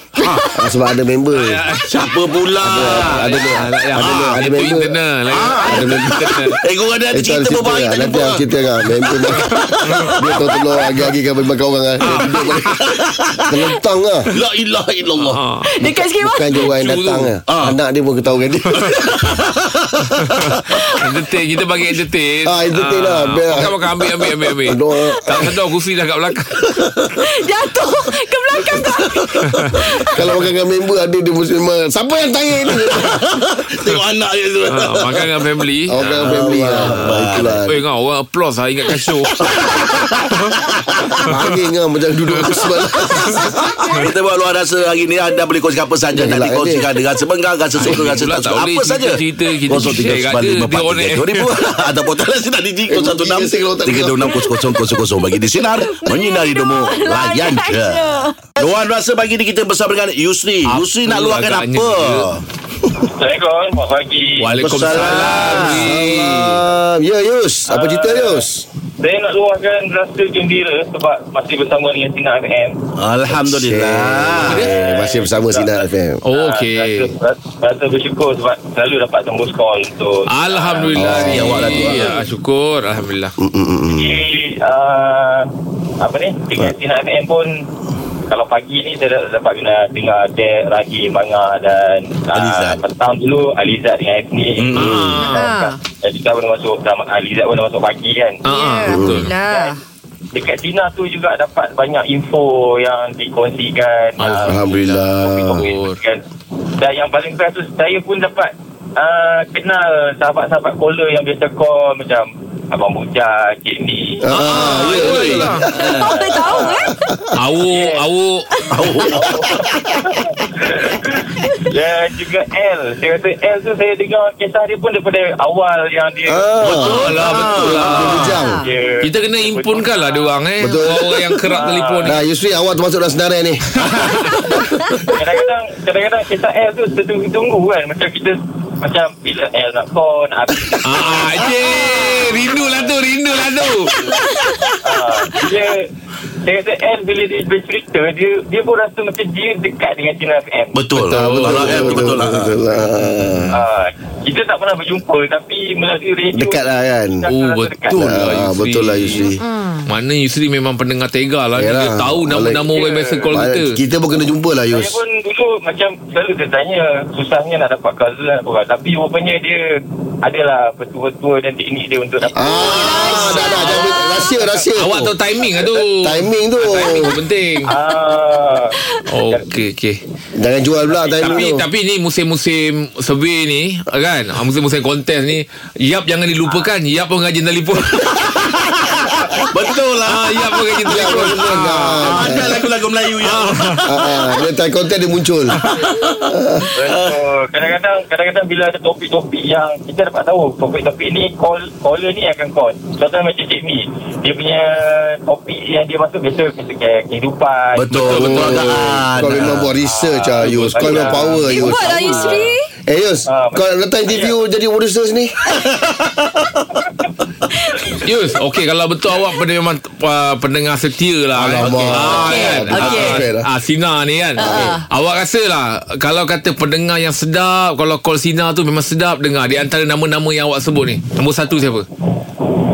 Ha, Sebab ada member. Siapa pula? Ada ada ada, ada, Ah, ada itu member. internal lagi. Ada member Eh kau ada ada Itu cerita ada berbahaya lah. tak Nanti jumpa. aku cerita kan Member Dia tahu telur Agi-agi kan Bagi makan orang kan Dia Terlentang lah. La ilaha illallah. Dekat sikit Bukan je orang yang datang lah. Ah. Anak dia pun ketahukan dia. Entertain. Kita bagi entertain. Ah, entertain lah. Biar- Makan makan ambil ambil ambil ambil. Tak sedar kursi dah kat belakang. Jatuh ke belakang tak Kalau makan dengan member Ada dia mesti memang Siapa yang tanya ni? Tengok anak dia tu. ha, Makan dengan family. Orang dengan family lah Itulah Eh kau orang applause lah Ingatkan show. Angin kan Macam duduk sebab Kita buat luar rasa hari ni Anda boleh kongsikan apa saja Nak Gelak kan dikongsikan dengan sebenggang Rasa suka, Ah, rasa tak tak suka Apa saja? cerita-cerita kita share kat dia, dia on air. 2000 Ataupun telefon nak di Biasa kalau tak 0366 Bagi di Sinar Menyinari Demo Layan je Luar rasa pagi ni kita bersama dengan Yusri Yusri nak Apa luahkan apa? dia? Assalamualaikum, selamat pagi. Waalaikumsalam. Ah, Ya Yus. Apa cerita Yus? Saya nak luahkan rasa gembira sebab masih bersama dengan Sinar FM. Alhamdulillah. Eh, Masih bersama Sinar FM Oh Ah, okey Rasa, rasa bersyukur sebab selalu dapat tembus call untuk Alhamdulillah Oh, ni awak tu, ya, Syukur Alhamdulillah. Jadi, uh, apa ni, dengan Sinar FM pun kalau pagi ni saya dah- dapat kena dengar Dek, Rahim, Banga dan Alizat. uh, petang dulu Alizat dengan Efni. Ah. Jadi kita pun masuk dah- Alizat pun dah masuk pagi kan. Ah, ah, Ya, betul. Dekat Cina tu juga dapat banyak info yang dikongsikan. ah, Alhamdulillah. kan. Dan yang paling best tu saya pun dapat uh, kenal sahabat-sahabat caller yang biasa call macam Abang Bujang, Cik Ni, Ah, ya, betul lah. Awak tahu eh? Awuk, awuk. Dan juga L. Saya kata L tu saya dengar kisah dia pun daripada awal yang dia Ah, Betul lah, betul lah. Bujang. dia Kita kena impunkan lah dia orang eh. Betul. Orang yang kerap telefon ni. Nah, Yusri awak termasuk dalam senarai ni. kadang-kadang kadang-kadang kisah L tu tertunggu-tunggu kan macam kita macam bila L nak call nak habis Ah, je. Rindu lah tu, rindu lah tu. ah, dia saya kata L bila dia bercerita dia dia pun rasa macam dia dekat dengan Cina FM Betul. Betul. Betul. Kalau M tu betul lah. Betul lah. ah, kita tak pernah berjumpa tapi melalui radio Dekat lah kan. Oh, rasa betul dekat. lah. Ah, Yusri. betul lah Yusri. Mana Yusri memang pendengar tega lah. Dia Yalah. tahu nama-nama orang biasa call kita. Kita pun kena jumpa lah Saya Yus. pun dulu macam selalu dia tanya susahnya nak dapat cousin apa tapi rupanya dia adalah petua-petua dan teknik dia untuk dapat Ah, dah dah jangan rahsia rahsia. Awak tahu timing lah tu. timing tu. Timing tu penting. ah Okey, okey. Jangan jual pula timing Tapi tu. tapi ni musim-musim survey ni kan ah, musim-musim kontes ni Yap jangan dilupakan Yap pun rajin telefon Betul lah. ah, Yap pun rajin telefon ah. Ada lagu-lagu Melayu yang Ah, ah, dia time content dia muncul. Betul. Kadang-kadang kadang-kadang bila ada topik-topik yang kita dapat tahu topik-topik ni call caller ni akan call. Contohnya macam Cik Mi. Dia punya topik yang dia masuk biasa kehidupan. Betul, betul. Perniagaan. Kau memang buat research lah Yus. Kau memang power Yus. Buat lah Yusri. Eh Yus, Ah, kau datang interview jadi producer sini. Yus Okey kalau betul awak pada memang uh, pendengar setia lah Alamak. eh. ah, kan? Okey. Ah, ah, Sina ni kan Awak rasa lah Kalau kata pendengar yang sedap Kalau call Sina tu memang sedap dengar Di antara nama-nama yang awak sebut ni Nombor satu siapa?